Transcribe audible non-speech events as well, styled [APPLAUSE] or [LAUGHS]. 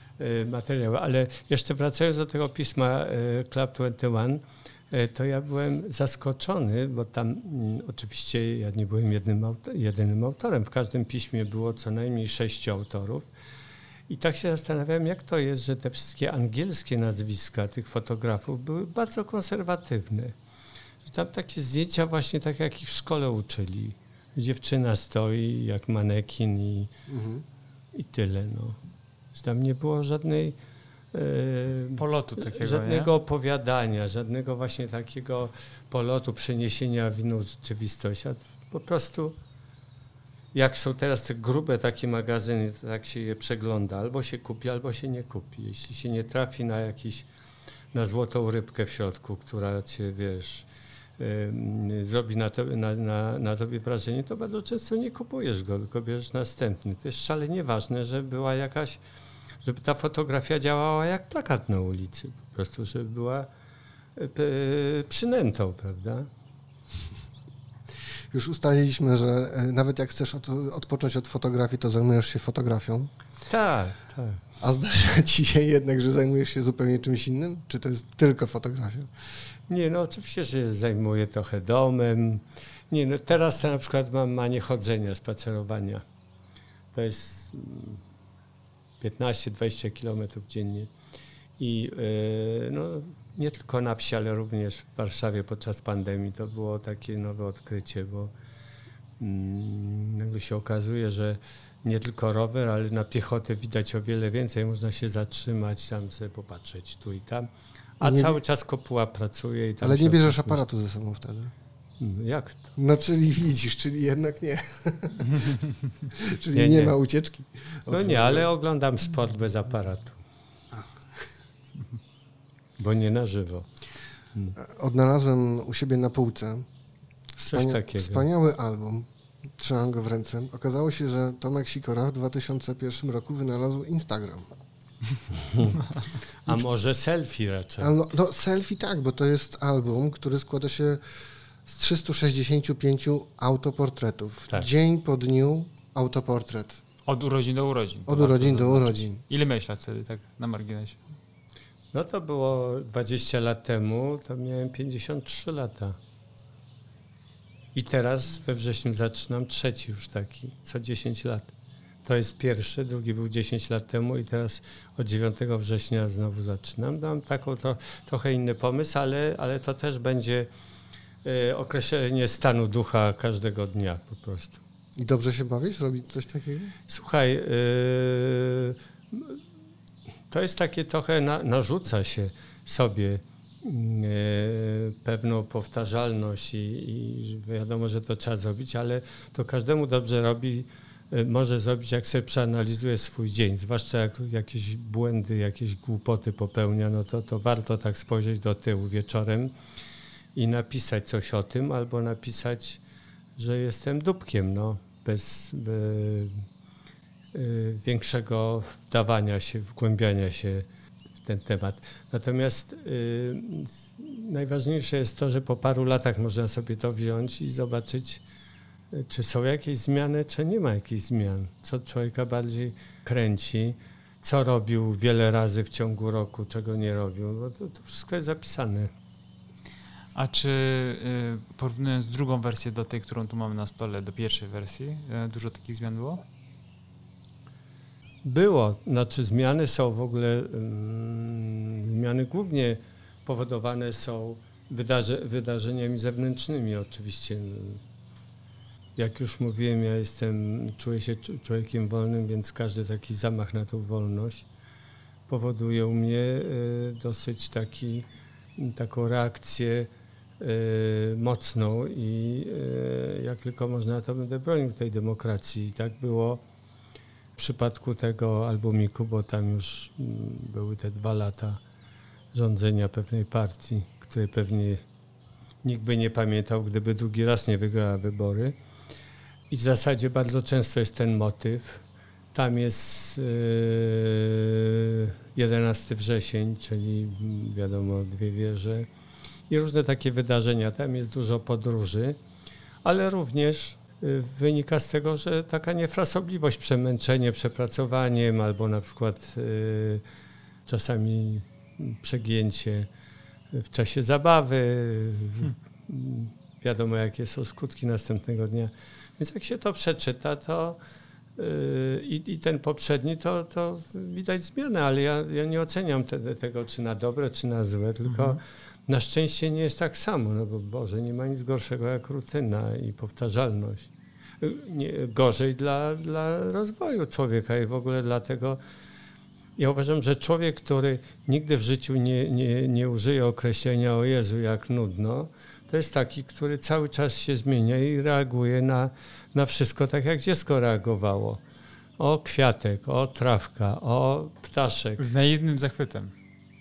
y, materiały. Ale jeszcze wracając do tego pisma y, Club 21, y, to ja byłem zaskoczony, bo tam mm, oczywiście ja nie byłem jednym, jedynym autorem. W każdym piśmie było co najmniej sześciu autorów. I tak się zastanawiałem, jak to jest, że te wszystkie angielskie nazwiska tych fotografów były bardzo konserwatywne. Że tam takie zdjęcia właśnie tak jak ich w szkole uczyli. dziewczyna stoi jak manekin i, Mhm. i tyle. No. Tam nie było żadnej e, Polotu takiego, żadnego opowiadania, żadnego właśnie takiego polotu, przeniesienia w inną rzeczywistość. A po prostu jak są teraz te grube takie magazyny, to tak się je przegląda. Albo się kupi, albo się nie kupi. Jeśli się nie trafi na jakiś, na złotą rybkę w środku, która cię, wiesz, zrobi na, to, na, na, na tobie wrażenie, to bardzo często nie kupujesz go, tylko bierzesz następny. To jest szalenie ważne, żeby była jakaś, żeby ta fotografia działała jak plakat na ulicy. Po prostu, żeby była e, p- przynętą, prawda? Już ustaliliśmy, że e, nawet jak chcesz od, odpocząć od fotografii, to zajmujesz się fotografią. Tak, tak. A zdarza [LAUGHS] ci się jednak, że zajmujesz się zupełnie czymś innym? Czy to jest tylko fotografia? Nie, no oczywiście, że zajmuję trochę domem. Nie, no teraz na przykład mam manię chodzenia, spacerowania. To jest mm, 15-20 kilometrów dziennie. I yy, no, nie tylko na wsi, ale również w Warszawie podczas pandemii to było takie nowe odkrycie, bo mm, się okazuje, że nie tylko rower, ale na piechotę widać o wiele więcej. Można się zatrzymać, tam sobie popatrzeć tu i tam. A nie- cały czas kopuła pracuje i tam Ale nie bierzesz aparatu ze sobą wtedy. myśli. Jak to? No, czyli widzisz, czyli jednak nie. [LAUGHS] czyli Nie, nie, nie. ma ucieczki. No nie, ale oglądam sport bez aparatu. [LAUGHS] Bo nie na żywo. Odnalazłem u siebie na półce Coś takiego. wspaniały album. Trzymam go w ręce. Okazało się, że Tomek Sikora w 2001 roku wynalazł Instagram. A może selfie raczej? No, no, selfie tak, bo to jest album, który składa się z 365 autoportretów. Tak. Dzień po dniu autoportret. Od urodzin do urodzin. Od urodzin do urodzin. Ile miałeś lat wtedy, tak na marginesie? No to było 20 lat temu, to miałem 53 lata. I teraz we wrześniu zaczynam trzeci już taki, co 10 lat. To jest pierwszy, drugi był 10 lat temu i teraz od 9 września znowu zaczynam. Mam taką to, trochę inny pomysł, ale, ale to też będzie e, określenie stanu ducha każdego dnia po prostu. I dobrze się bawisz robić coś takiego? Słuchaj, yy, to jest takie trochę, na, narzuca się sobie pewną powtarzalność i, i wiadomo, że to trzeba zrobić, ale to każdemu dobrze robi, yy, może zrobić, jak sobie przeanalizuje swój dzień, zwłaszcza jak jakieś błędy, jakieś głupoty popełnia, no to, to warto tak spojrzeć do tyłu wieczorem i napisać coś o tym, albo napisać, że jestem dupkiem, no, bez y, y, większego wdawania się, wgłębiania się ten temat. Natomiast y, najważniejsze jest to, że po paru latach można sobie to wziąć i zobaczyć, czy są jakieś zmiany, czy nie ma jakichś zmian. Co człowieka bardziej kręci, co robił wiele razy w ciągu roku, czego nie robił. Bo to, to wszystko jest zapisane. A czy y, porównując drugą wersję do tej, którą tu mamy na stole, do pierwszej wersji, y, dużo takich zmian było? Było, znaczy zmiany są w ogóle, mm, zmiany głównie powodowane są wydarze, wydarzeniami zewnętrznymi oczywiście. Jak już mówiłem, ja jestem, czuję się człowiekiem wolnym, więc każdy taki zamach na tą wolność powoduje u mnie y, dosyć taki, taką reakcję y, mocną i y, jak tylko można, to będę bronił tej demokracji. I tak było przypadku tego albumiku, bo tam już mm, były te dwa lata rządzenia pewnej partii, której pewnie nikt by nie pamiętał, gdyby drugi raz nie wygrała wybory. I w zasadzie bardzo często jest ten motyw. Tam jest yy, 11 wrzesień, czyli mm, wiadomo, dwie wieże i różne takie wydarzenia. Tam jest dużo podróży, ale również wynika z tego, że taka niefrasobliwość, przemęczenie przepracowaniem albo na przykład y, czasami przegięcie w czasie zabawy. y, Wiadomo, jakie są skutki następnego dnia. Więc jak się to przeczyta, to y, i, i ten poprzedni, to, to widać zmianę, ale ja, ja nie oceniam te, tego, czy na dobre, czy na złe, tylko na szczęście nie jest tak samo, no bo Boże, nie ma nic gorszego jak rutyna i powtarzalność. nie, gorzej dla, dla rozwoju człowieka i w ogóle dlatego ja uważam, że człowiek, który nigdy w życiu nie, nie, nie użyje określenia o Jezu jak nudno, to jest taki, który cały czas się zmienia i reaguje na, na wszystko tak, jak dziecko reagowało. O kwiatek, o trawka, o ptaszek. Z naiwnym zachwytem.